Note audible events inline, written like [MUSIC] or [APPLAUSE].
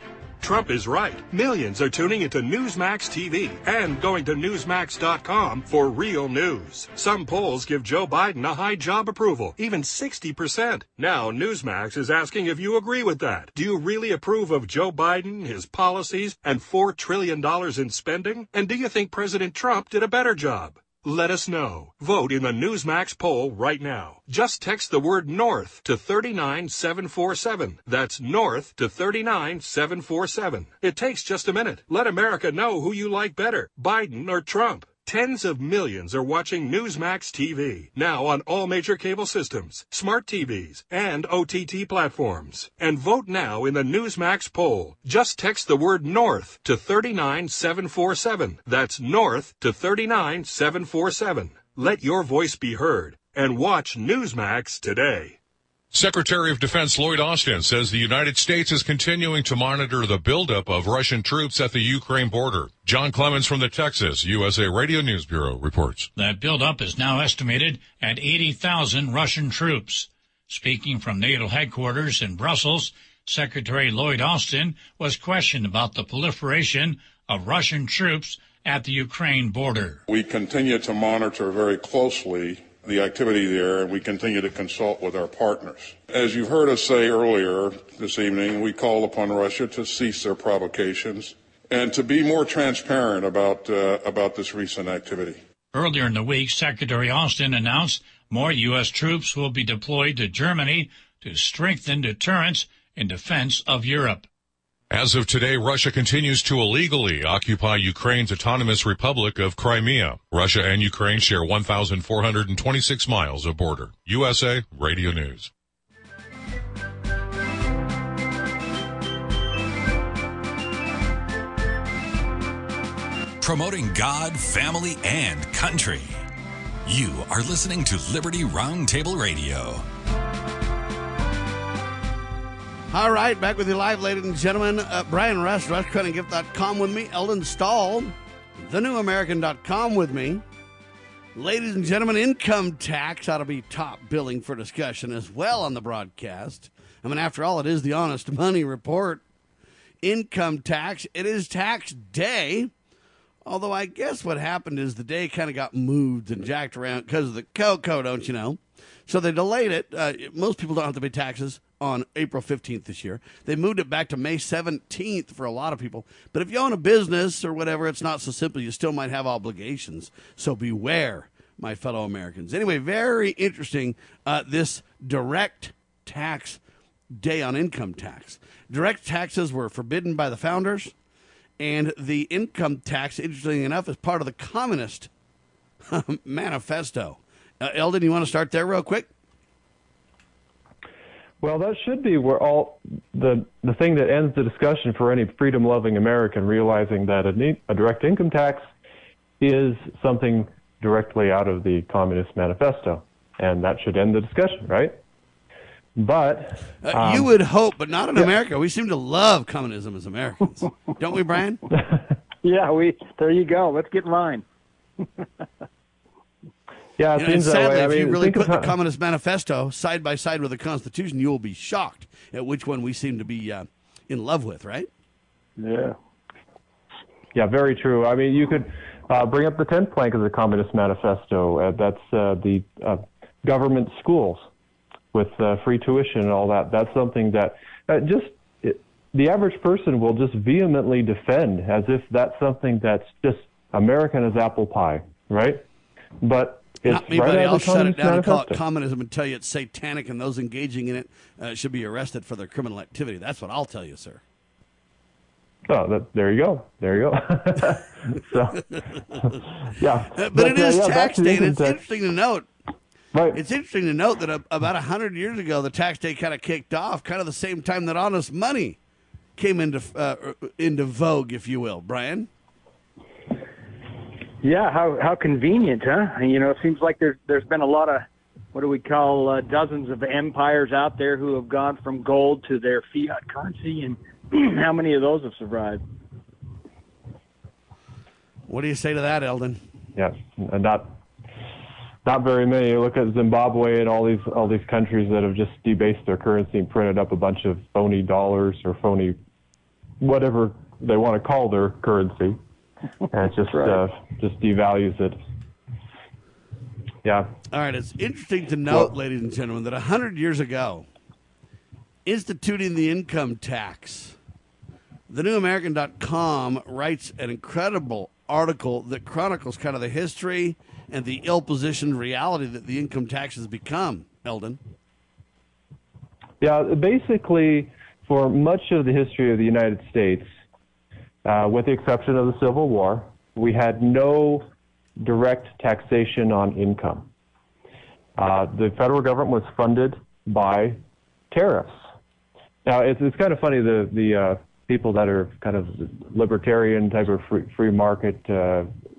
Trump is right. Millions are tuning into Newsmax TV and going to Newsmax.com for real news. Some polls give Joe Biden a high job approval, even 60%. Now, Newsmax is asking if you agree with that. Do you really approve of Joe Biden, his policies, and $4 trillion in spending? And do you think President Trump did a better job? Let us know. Vote in the Newsmax poll right now. Just text the word North to 39747. That's North to 39747. It takes just a minute. Let America know who you like better, Biden or Trump. Tens of millions are watching Newsmax TV, now on all major cable systems, smart TVs, and OTT platforms. And vote now in the Newsmax poll. Just text the word North to 39747. That's North to 39747. Let your voice be heard and watch Newsmax today. Secretary of Defense Lloyd Austin says the United States is continuing to monitor the buildup of Russian troops at the Ukraine border. John Clemens from the Texas USA Radio News Bureau reports. That buildup is now estimated at 80,000 Russian troops. Speaking from NATO headquarters in Brussels, Secretary Lloyd Austin was questioned about the proliferation of Russian troops at the Ukraine border. We continue to monitor very closely the activity there, and we continue to consult with our partners. As you've heard us say earlier this evening, we call upon Russia to cease their provocations and to be more transparent about uh, about this recent activity. Earlier in the week, Secretary Austin announced more U.S. troops will be deployed to Germany to strengthen deterrence in defense of Europe. As of today, Russia continues to illegally occupy Ukraine's autonomous Republic of Crimea. Russia and Ukraine share 1,426 miles of border. USA Radio News. Promoting God, family, and country. You are listening to Liberty Roundtable Radio. All right, back with you live, ladies and gentlemen. Uh, Brian Rust, RushCreditGift.com with me. Eldon Stahl, TheNewAmerican.com with me. Ladies and gentlemen, income tax ought to be top billing for discussion as well on the broadcast. I mean, after all, it is the Honest Money Report. Income tax, it is tax day. Although I guess what happened is the day kind of got moved and jacked around because of the cocoa, don't you know? So they delayed it. Uh, most people don't have to pay taxes on April 15th this year. They moved it back to May 17th for a lot of people. But if you own a business or whatever, it's not so simple. You still might have obligations. So beware, my fellow Americans. Anyway, very interesting uh, this direct tax day on income tax. Direct taxes were forbidden by the founders, and the income tax, interestingly enough, is part of the Communist [LAUGHS] Manifesto. Uh, Eldon, you want to start there real quick? Well, that should be where all the the thing that ends the discussion for any freedom-loving American, realizing that a, a direct income tax is something directly out of the Communist Manifesto, and that should end the discussion, right? But um, uh, you would hope, but not in yeah. America. We seem to love communism as Americans, [LAUGHS] don't we, Brian? [LAUGHS] yeah, we. There you go. Let's get in line. [LAUGHS] Yeah, it you know, seems sadly, that way. I if mean, you really put the Communist Manifesto side by side with the Constitution, you will be shocked at which one we seem to be uh, in love with, right? Yeah. Yeah, very true. I mean, you could uh, bring up the 10th plank of the Communist Manifesto. Uh, that's uh, the uh, government schools with uh, free tuition and all that. That's something that just it, the average person will just vehemently defend as if that's something that's just American as apple pie, right? But Not me, right buddy. I'll shut it down and call it communism and tell you it's satanic, and those engaging in it uh, should be arrested for their criminal activity. That's what I'll tell you, sir. Oh, that, there you go. There you go. [LAUGHS] so, [LAUGHS] yeah. [LAUGHS] Uh, but, it uh, is yeah, tax day, and it's interesting to note. Right. It's interesting to note that uh, about a hundred years ago, the tax day kind of kicked off, kind of the same time that honest money came into uh, into vogue, if you will, Brian. Yeah, how how convenient, huh? You know, it seems like there's there's been a lot of what do we call uh, dozens of empires out there who have gone from gold to their fiat currency, and [CLEARS THROAT] how many of those have survived? What do you say to that, Eldon? Yeah, and not not very many. You look at Zimbabwe and all these all these countries that have just debased their currency and printed up a bunch of phony dollars or phony whatever they want to call their currency, and it just Right. uh, just devalues it. Yeah. All right, it's interesting to note, Well- ladies and gentlemen, that 100 years ago, instituting the income tax, the thenewamerican.com writes an incredible article that chronicles kind of the history and the ill positioned reality that the income tax has become, Eldon. Yeah, basically, for much of the history of the United States, uh, with the exception of the Civil War, we had no direct taxation on income. Uh, the federal government was funded by tariffs. Now, it's, it's kind of funny the the uh, people that are kind of libertarian type of free, free market. Uh,